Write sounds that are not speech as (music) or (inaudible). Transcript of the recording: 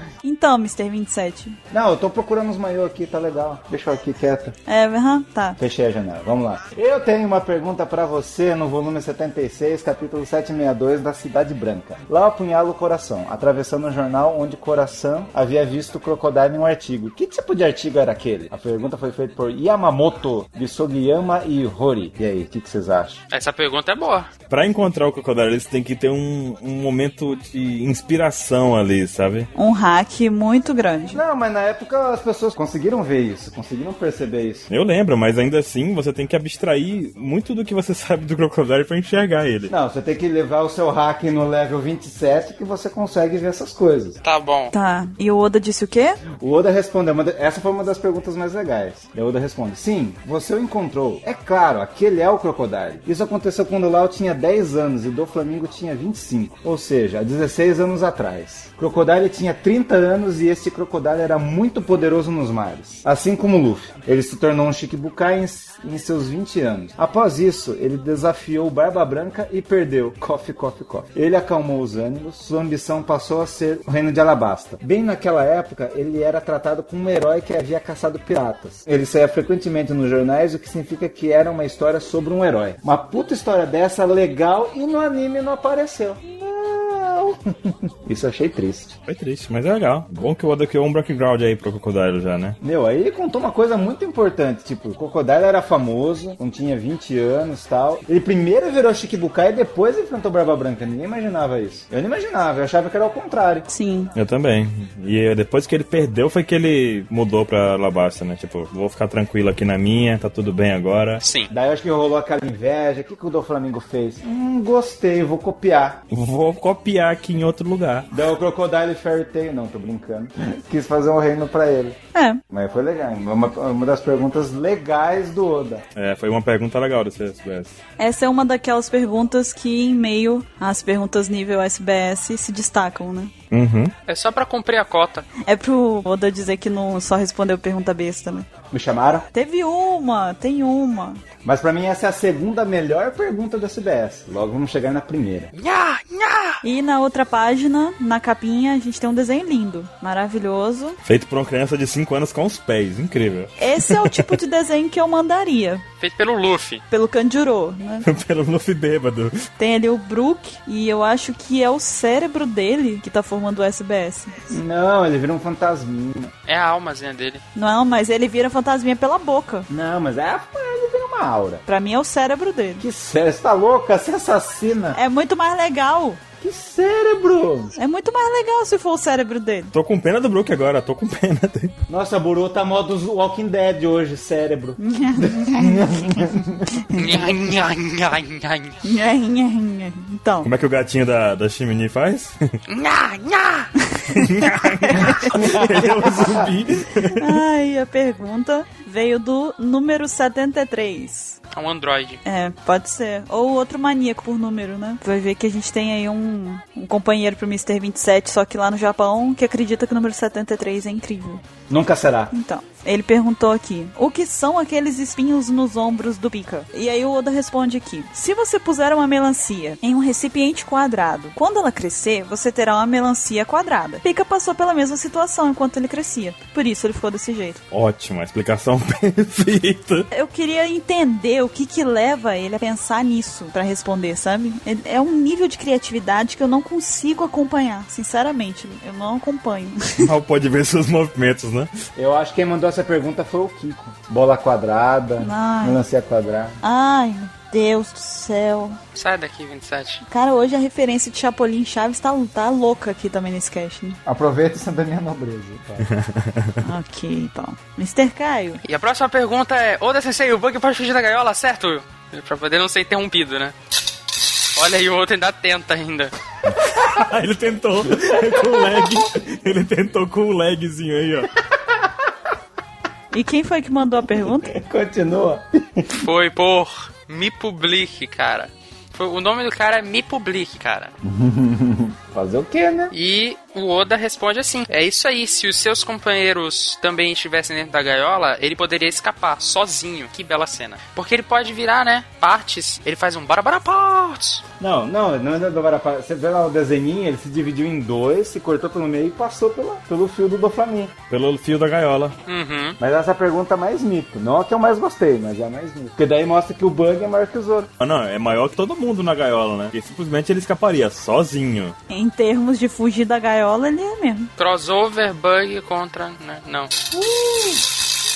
Então, Mr. 27. Não, eu tô procurando os maiô aqui, tá legal. Deixa eu aqui quieto. É, aham, tá. Fechei a janela, vamos lá. Eu tenho uma pergunta pra você no volume 76, capítulo 762 da Cidade Branca. Lá eu apunhalo o coração, atravessando um jornal onde coração havia visto o crocodilo em um artigo. Que tipo de artigo era aquele? A pergunta foi feita por Yamamoto, Bisogiyama e Hori. E aí, o que, que vocês acham? Essa pergunta é boa. Pra encontrar o Crocodile, eles têm que ter um, um momento de inspiração ali, sabe? Um hack muito grande. Não, mas na época as pessoas conseguiram ver isso, conseguiram perceber isso. Eu lembro, mas ainda assim você tem que abstrair muito do que você (laughs) sabe do Crocodile pra enxergar ele. Não, você tem que levar o seu hack no level 27 que você consegue ver essas coisas. Tá bom. Tá. E o Oda disse o quê? O Oda respondeu, uma da- essa foi uma das perguntas mais legais. E o Oda responde, sim, você o encontrou. É claro, aquele é o Crocodile. Isso aconteceu quando Lau tinha 10 anos e do Flamengo tinha 25, ou seja, há 16 anos atrás. Crocodile tinha 30 anos e este Crocodile era muito poderoso nos mares, assim como Luffy. Ele se tornou um Shikibukai em, s- em seus 20 anos. Após isso, ele desafiou o Barba Branca e perdeu. Coffee, coffee, coffee. Ele acalmou os ânimos, sua ambição passou a ser o reino de Alabasta. Bem naquela época, ele era tratado como um herói que havia caçado piratas. Ele saía frequentemente nos jornais, o que significa que era uma história sobre um herói. Uma puta história dessa legal e no anime não (laughs) apareceu. Não! Isso eu achei triste. Foi triste, mas é legal. Bom que o Oda criou um background aí pro Crocodile já, né? Meu, aí ele contou uma coisa muito importante. Tipo, o Crocodile era famoso, quando tinha 20 anos e tal. Ele primeiro virou Shikibukai e depois enfrentou Barba Branca. Ninguém imaginava isso. Eu não imaginava, eu achava que era o contrário. Sim. Eu também. E eh, depois que ele perdeu foi que ele mudou pra Alabasta, né? Tipo, vou ficar tranquilo aqui na minha, tá tudo bem agora. Sim. Daí eu acho que rolou aquela inveja. O que, que o do Flamengo fez? Hum, gostei, vou copiar. Vou copiar aqui em outro lugar. Daí o Crocodile Fairy Tail, não, tô brincando. (laughs) Quis fazer um reino pra ele. É. Mas foi legal. Uma, uma das perguntas legais do Oda. É, foi uma pergunta legal desse SBS. Essa é uma daquelas perguntas que, em meio às perguntas nível SBS, se destacam, né? Uhum. É só pra cumprir a cota. É pro Oda dizer que não só respondeu pergunta besta, né? Me chamaram? Teve uma, tem uma. Mas pra mim essa é a segunda melhor pergunta do SBS. Logo vamos chegar na primeira. Nha, nha. E na outra página, na capinha, a gente tem um desenho lindo, maravilhoso. Feito por uma criança de 5 anos com os pés. Incrível. (laughs) Esse é o tipo de desenho que eu mandaria, Feito pelo Luffy. pelo Kanjuro, né? Pelo Luffy bêbado. Tem ali o Brook, e eu acho que é o cérebro dele que tá formando o SBS. Não, ele vira um fantasminha. É a almazinha dele. Não, mas ele vira fantasminha pela boca. Não, mas é, ele vira uma aura. Pra mim é o cérebro dele. Que sério, você tá louca? Você assassina. É muito mais legal. Que cérebro! É muito mais legal se for o cérebro dele. Tô com pena do Brook agora, tô com pena (laughs) dele. Nossa, Buru tá modo Walking Dead hoje, cérebro. Nha, nha, nha, nha, nha. (laughs) Então, Como é que o gatinho da, da Chimini faz? (laughs) Nha, nha. Ele é um zumbi. ai, a pergunta veio do número 73. É um androide. É, pode ser. Ou outro maníaco por número, né? Vai ver que a gente tem aí um, um companheiro pro Mr. 27, só que lá no Japão, que acredita que o número 73 é incrível. Nunca será. Então, ele perguntou aqui: O que são aqueles espinhos nos ombros do pica? E aí o Oda responde aqui: Se você puser uma melancia em um recipiente quadrado, quando ela crescer, você terá uma melancia quadrada. Pica passou pela mesma situação enquanto ele crescia. Por isso ele ficou desse jeito. Ótima, explicação (laughs) perfeita. Eu queria entender o que que leva ele a pensar nisso pra responder, sabe? Ele- É um nível de criatividade que eu não consigo acompanhar, sinceramente. Eu não acompanho. (laughs) Mal pode ver seus movimentos, né? Eu acho que quem mandou essa pergunta foi o Kiko. Bola quadrada, Ai. melancia quadrada. Ai, meu Deus do céu. Sai daqui, 27. Cara, hoje a referência de Chapolin Chaves tá, tá louca aqui também nesse cast, né? Aproveita isso da minha nobreza. tá? ok, então. Mr. Caio, E a próxima pergunta é: Oda Sensei, o bug pode fugir da gaiola, certo? Pra poder não ser interrompido, né? Olha aí, o outro ainda tenta ainda. Ah, ele tentou com o lag. Ele tentou com o lagzinho aí, ó. e quem foi que mandou a pergunta? (laughs) Continua. Foi por Me Publique, cara. Foi, o nome do cara é Me Publique, cara. Fazer o quê, né? E o Oda responde assim: É isso aí, se os seus companheiros também estivessem dentro da gaiola, ele poderia escapar sozinho. Que bela cena. Porque ele pode virar, né? Partes. Ele faz um barabara parts. Não, não, não é do Guarapá. Você vê lá o desenhinho, ele se dividiu em dois, se cortou pelo meio e passou pela, pelo fio do Doflamin. Pelo fio da gaiola. Uhum. Mas essa pergunta é mais mito. Não a que eu mais gostei, mas é a mais mito. Porque daí mostra que o bug é maior que os outros. Ah, não, é maior que todo mundo na gaiola, né? Porque simplesmente ele escaparia sozinho. Em termos de fugir da gaiola, ele é mesmo. Crossover bug contra. Né? Não.